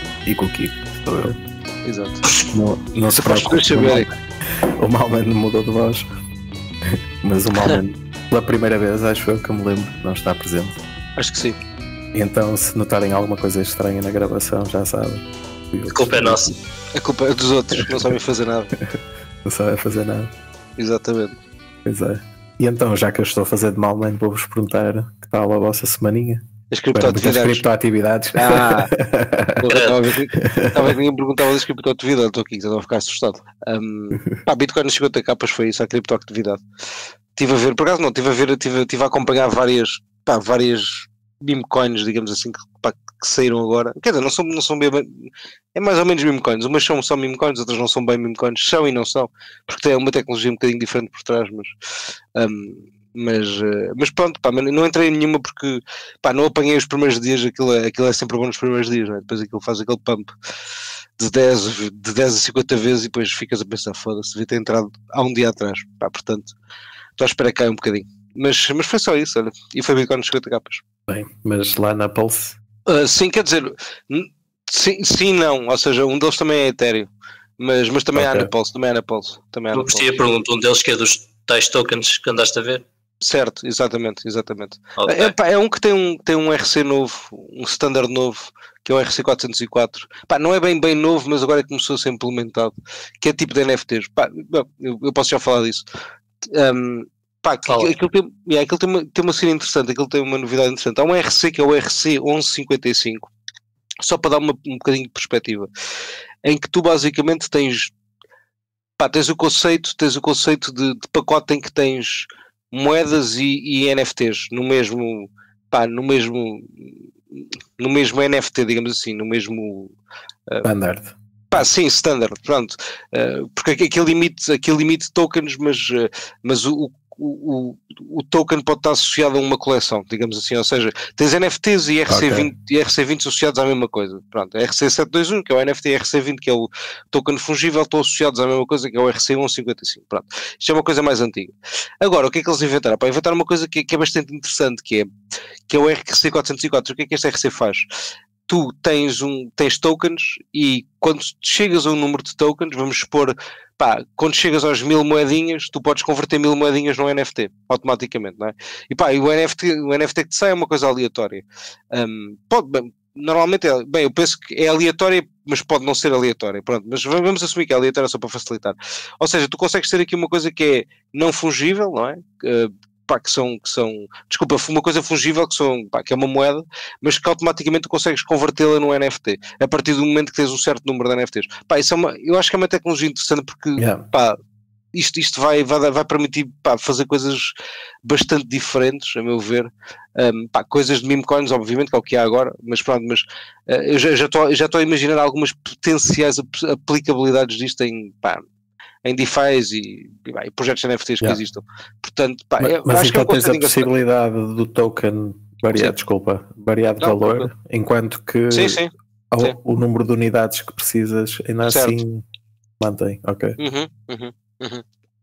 E com o Kiko, eu. Exato. Não, não se preocupe, o Malman mudou de voz. Mas o Malman, pela primeira vez, acho eu que me lembro, não está presente. Acho que sim. Então, se notarem alguma coisa estranha na gravação, já sabem. A culpa é nossa. A culpa é dos outros que não sabem fazer nada. Não sabem fazer nada. Exatamente. Pois é. E então, já que eu estou a fazer de Malman, vou-vos perguntar que tal a vossa semaninha. As Para muitas criptoatividades. criptoatividades. Ah, Estava a ninguém perguntava das criptoatividades. Estou aqui, estava a ficar assustado. Um, pá, Bitcoin nos 50 capas foi isso, a criptoatividade. Estive a ver, por acaso não, estive a ver, estive, estive a acompanhar várias, pá, várias meme coins, digamos assim, que, pá, que saíram agora. Quer dizer, não são, não são bem, é mais ou menos meme coins. Umas são só outras não são bem meme coins. São e não são, porque tem uma tecnologia um bocadinho diferente por trás, mas. um, mas, eh, mas pronto, pá, não entrei em nenhuma porque pá, não apanhei os primeiros dias, aquilo é, aquilo é sempre bom nos primeiros dias, é? depois aquilo faz aquele pump de 10, de 10 a 50 vezes e depois ficas a pensar, foda-se, devia ter entrado há um dia atrás, pá, portanto, estou à espera que caia um bocadinho. Mas, mas foi só isso, olha, e foi Bitcoin nos 50 capas. Bem, mas lá na Pulse, Ah, sim, quer dizer, sim, sim, não, ou seja, um deles também é etéreo, mas, mas também há Ok. na Pulse, também há na Pulse, também há na gostei Pulse. a pergunta, um deles que é dos tais tokens que andaste a ver. Certo, exatamente, exatamente. Ok. É, pá, é um que tem um, tem um RC novo, um standard novo, que é o RC 404. Pá, não é bem bem novo, mas agora é começou a ser implementado, que é tipo de NFTs. Pá, eu, eu posso já falar disso. Um, pá, Fala. aquilo, tem, yeah, aquilo tem, uma, tem uma cena interessante, aquilo tem uma novidade interessante. Há um RC que é o RC 1155, só para dar uma, um bocadinho de perspectiva, em que tu basicamente tens, pá, tens o conceito, tens o conceito de, de pacote em que tens moedas e, e NFTs no mesmo, pá, no mesmo, no mesmo NFT, digamos assim, no mesmo, standard. pá, sim, standard, pronto, Uh, porque aqui- aquele limite, aquele limite de tokens, mas, uh, mas o, o, o, o token pode estar associado a uma coleção, digamos assim, ou seja, tens NFTs e RC20, e RC20 associados à mesma coisa, pronto, RC721, que é o NFT, e RC20, que é o token fungível, estão associados à mesma coisa, que é o RC155, pronto, isto é uma coisa mais antiga. Agora, o que é que eles inventaram? Para inventaram uma coisa que, que é bastante interessante, que é, que é o RC404, o que é que este RC faz? Tu tens, um, tens tokens e quando chegas a um número de tokens, vamos supor, pá, quando chegas aos mil moedinhas, tu podes converter mil moedinhas num NFT, automaticamente, não é? E pá, e o NFT, o NFT que te sai é uma coisa aleatória. Um, pode, bem, normalmente, é, bem, eu penso que é aleatória, mas pode não ser aleatória, pronto, mas vamos assumir que é aleatória só para facilitar. Ou seja, tu consegues ter aqui uma coisa que é não fungível, não é? Uh, pá, que são, que são, desculpa, uma coisa fungível que, são, pá, que é uma moeda, mas que automaticamente tu consegues convertê-la num NFT, a partir do momento que tens um certo número de NFTs. Pá, isso é uma, eu acho que é uma tecnologia interessante porque Yeah. pá, isto, isto vai, vai, vai permitir pá, fazer coisas bastante diferentes, a meu ver. Um, pá, coisas de meme coins, obviamente, que é o que há agora, mas pronto, mas eh, eu já já estou já estou a imaginar algumas potenciais ap- aplicabilidades disto em, pá, em DeFi e, e, projetos NFTs que Yeah. existam. Portanto, pá, mas eu mas acho que é então um tens a engraçado. possibilidade do token variar, Sim. desculpa, variar de Não, valor, tranquilo. enquanto que Sim, sim. o- o número de unidades que precisas ainda Certo. assim mantém. Ok. Uhum, uhum, uhum.